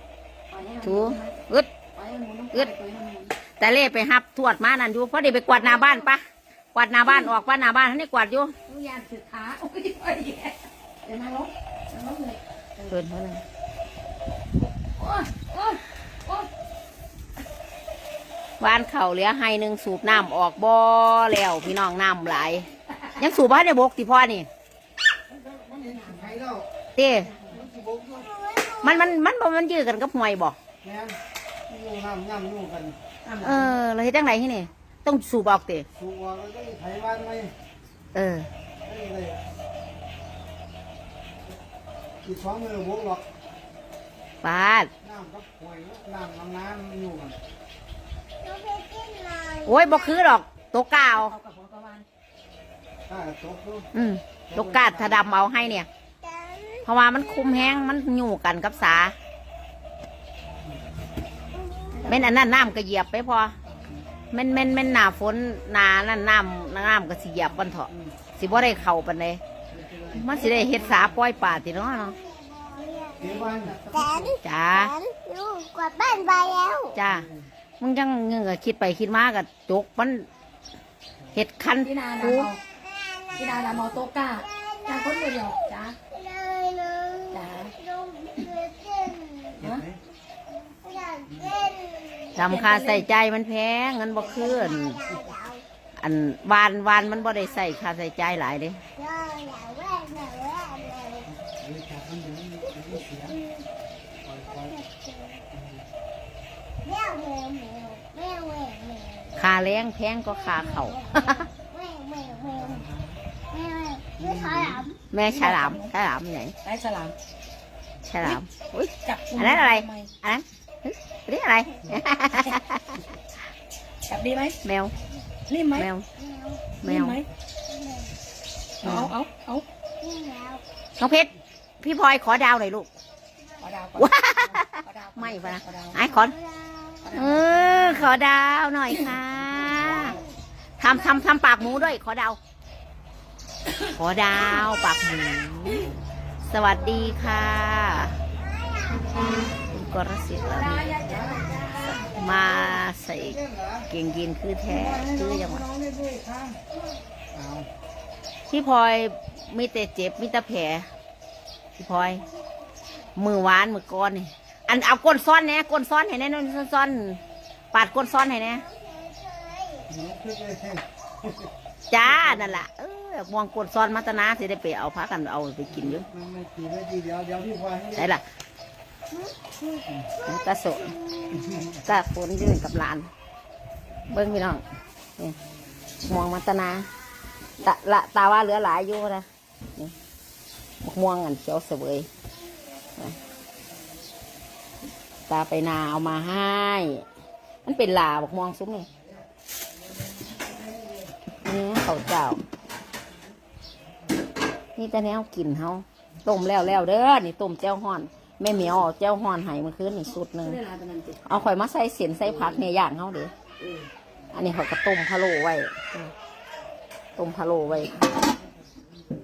ถูอึดอึดแต่เล่ไปหับทวดมานั่นอยู่เพราะเดี๋ยวไปกวาดหน้าบ้านปะกวาดหน้าบ้านออกว่าหน้าบ้านท่านี่กวาดอยู่ทุกยางถือขาโอ้ยโอ้ยเดี๋ยวมาลงมาลงเลยเพิ่นเท่านั้นโอ้ยโอ้ยโอ้ยบ้านเขาเหลือให้หนึ่งสูบน้ำออกบ่อแล้วพี่น้องน้ำไหลยยังสูบบ้านในบกติพ่อนี่เต้ มันมันมันบ่มันยืดกันกับหวยบ่แม่นอยู่น้ำย่ำอยู่กันเออเราเฮ็ดจังไรที่นี่ ต้องสูบออกเต้สูงว่าก็ได้ไถบ้านไหมเออได้เลยอีกสองมือบวกหรอกปาดน้ำกับหวยน้ำน้ำน้ำอยู่กันโอ้ยบ่คือดอกตัวกาวเอากับหัวกระวานถ้าตกดูอืมตัวกาดถ้าดำเอาให้เนี่ยเพ ราะว่ามันคุมแห้งมันอยู่กันกับสาแม่นอันนั้นน้ำก็เหยียบไปพอแม่นแม่นแม่นหนาฝนหนานั่นน้ำน้ำก็สิเหยียบกันเถอะสิบ่ได้เข้าปันเลยมันสิได้เฮ็ดสาปล่อยป่าติเนาะเนาะเดี๋ยวบ้านน่ะแตนจ้าแตนลูกกวาดบ้านไปแล้วจ้ามึงจังเงือคิดไปคิดมากับจกมันเฮ็ดคันพี่นากูดำเอาพี่นาดำเอาโต๊ะก้าจ้าคนเดียวจ้า เลยเลย จ้า ลูกเลือเต้น เห็นไหม อยากเต้น จำค่าใส่ใจมันแพงเงินบ่คืนอันวานวานมันบ่ได้ใส่ค่าใส่ใจหลายเด้อยากแว่นอยากแว่นเลยเดี๋ยวจับมันเดี๋ยวมันเดี๋ยวมันเสียปล่อยปล่อยแมวแมวแมวแมวแมวแมวค่าแรงแพงก็ค่าเขาวแมวแมวแมวแมวไม่ถอยหลังแม่ฉลามฉลามไหนได้ฉลามฉลามอุ้ยจับอันนั้นอะไรอันนั้นเฮ้ยอั นนี้อะไร จับดีไหมแมว นิ่มไหมแมว แมนิ่ว มไหมเอาเอาเอานี่แมวน้องเพชร พี่พลอยขอดาวหน่อยลูก ขอดาวก่อนว้าขอดาวไม่ปะนะ ขอดาวไอ้ขอเออขอดาวหน่อยค่ะทำทำทำปากหมูด้วย ขอดาว ขอดาว ปากหมู สวัสดีค่ะคุณ กรสิทธิ์แล้วนี่มาใส่เล่นเหรอเก่งยินคือแท้คือย่างวะน้องพี่พลอยมีแต่เจ็บมีแต่แผลพี่พลอย มือหวานมือก้อนนี่อันเอาก้นซ้อนเนี่ยก้นซ้อนให้แน่นอนซ้อนๆปาดก้นซ้อนให้แน่จ้านั่นแหละเออมองก้นซ้อนมาตนาสิได้ไปเอาพักกันเอาไปกินอยู่ไม่กี่นาทีเดียวเดี๋ยวพี่พลอยให้ใช่ล่ะ ตาโสนตาฝนยืนกับหลาน เบิ้งพี่น้องนี่ม่วงมัตนาตาละตาว่าเหลือหลายอยู่นะนี่ม่วงอันเขียวเสวยตาไปนาเอามาให้ มันเป็นลาบักม่วงซุ้มนี่นี่เขาเจ้า นี่แต่แนวกินเฮาต้มแล้วแล้วเด้อ นี่ต้มแจ้วฮ้อน แม่เหมียวเอาแจ้วฮ้อนให้เมื่อคืนนี่สุดหนึ่งเวลาตอนนั้นจิเอาข่อยมาใส่เสียนใส่ผักเนี่ยย่างเขาเด้อันนี้เขาก็ต้มพะโล้ไว้อืมต้มพะโล้ไว้